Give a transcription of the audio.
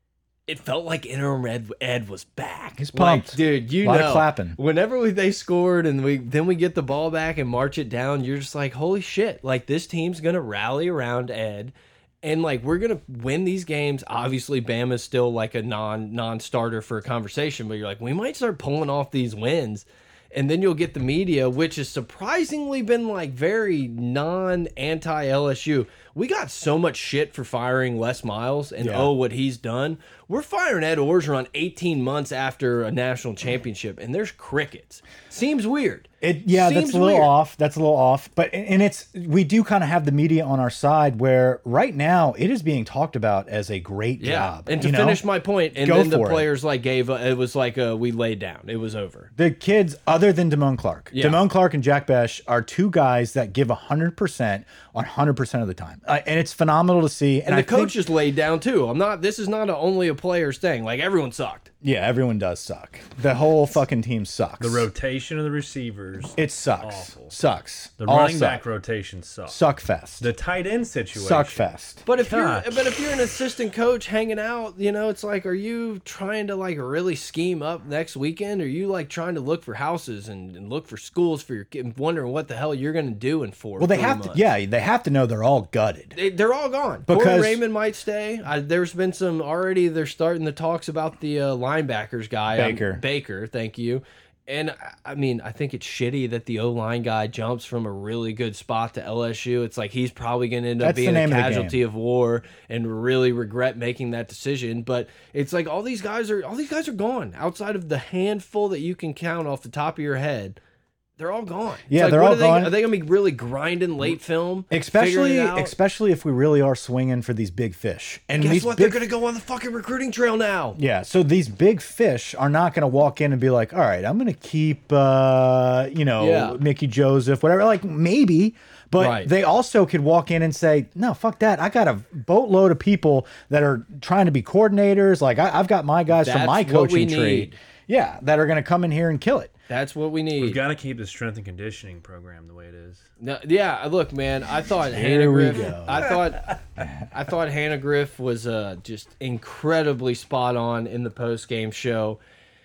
it felt like interim Ed, Ed was back he's pumped. dude you Lot of know clapping. whenever we, they scored and we then we get the ball back and march it down you're just like holy shit like this team's gonna rally around Ed and like we're gonna win these games obviously Bama's still like a non non starter for a conversation but you're like we might start pulling off these wins and then you'll get the media, which has surprisingly been like very non anti LSU. We got so much shit for firing Les Miles and oh, what he's done. We're firing Ed Orgeron 18 months after a national championship, and there's crickets. Seems weird. It yeah, Seems that's a little weird. off. That's a little off. But and it's we do kind of have the media on our side where right now it is being talked about as a great Yeah. job. and to you know? finish my point, and Go then the for it. players like gave a, it was like uh we laid down. It was over. the kids other than Damone Clark. Yeah. Damone Clark and Jack Besh are two guys that give 100% on 100% of the time. Uh, and it's phenomenal to see and, And I the coach think, is laid down too. I'm not. This is not a, only a players thing. Like everyone sucked. yeah, everyone does suck. The whole fucking team sucks. the rotation of the receivers. it sucks. Awful. Sucks. the All running suck. back rotation sucks. suck fest. the tight end situation. suck fest. But if God. you're but if you're an assistant coach hanging out, you know, it's like are you trying to like really scheme up next weekend? Are you like trying to look for houses and, and look for schools for your kid and wondering what the hell you're gonna do in four? Well, they three have to months? yeah, they have to know they're all gutted. They, they're all gone. Corey Because- Raymond might stay. I, there's been some already. They're starting the talks about the uh, linebackers guy um, Baker. Baker, thank you. And I- I mean, I think it's shitty that the O line guy jumps from a really good spot to LSU. It's like he's probably going to end up That's the being a name of the casualty of war and really regret making that decision. But it's like all these guys are all these guys are gone. Outside of the handful that you can count off the top of your head, they're all gone. It's Yeah, like, they're what all are they, gone. Are they going to be really grinding late film? figuring especially it out? especially if we really are swinging for these big fish and Guess these what? big They're gonna go on the fucking recruiting trail now. yeah so these big fish are not going to walk in and be like all right i'm going to keep uh you know Yeah. mickey joseph whatever like maybe but Right. they also could walk in and say no fuck that i got a boatload of people that are trying to be coordinators like I, i've got my guys That's from my what we coaching tree need. yeah that are going to come in here and kill it That's what we We've need. got to keep the strength and conditioning program the way it is. No, yeah, uh, look, man. I thought Hannah Here we Griff. go. I thought, I thought Hannah Griff was uh, just incredibly spot on in the post game show.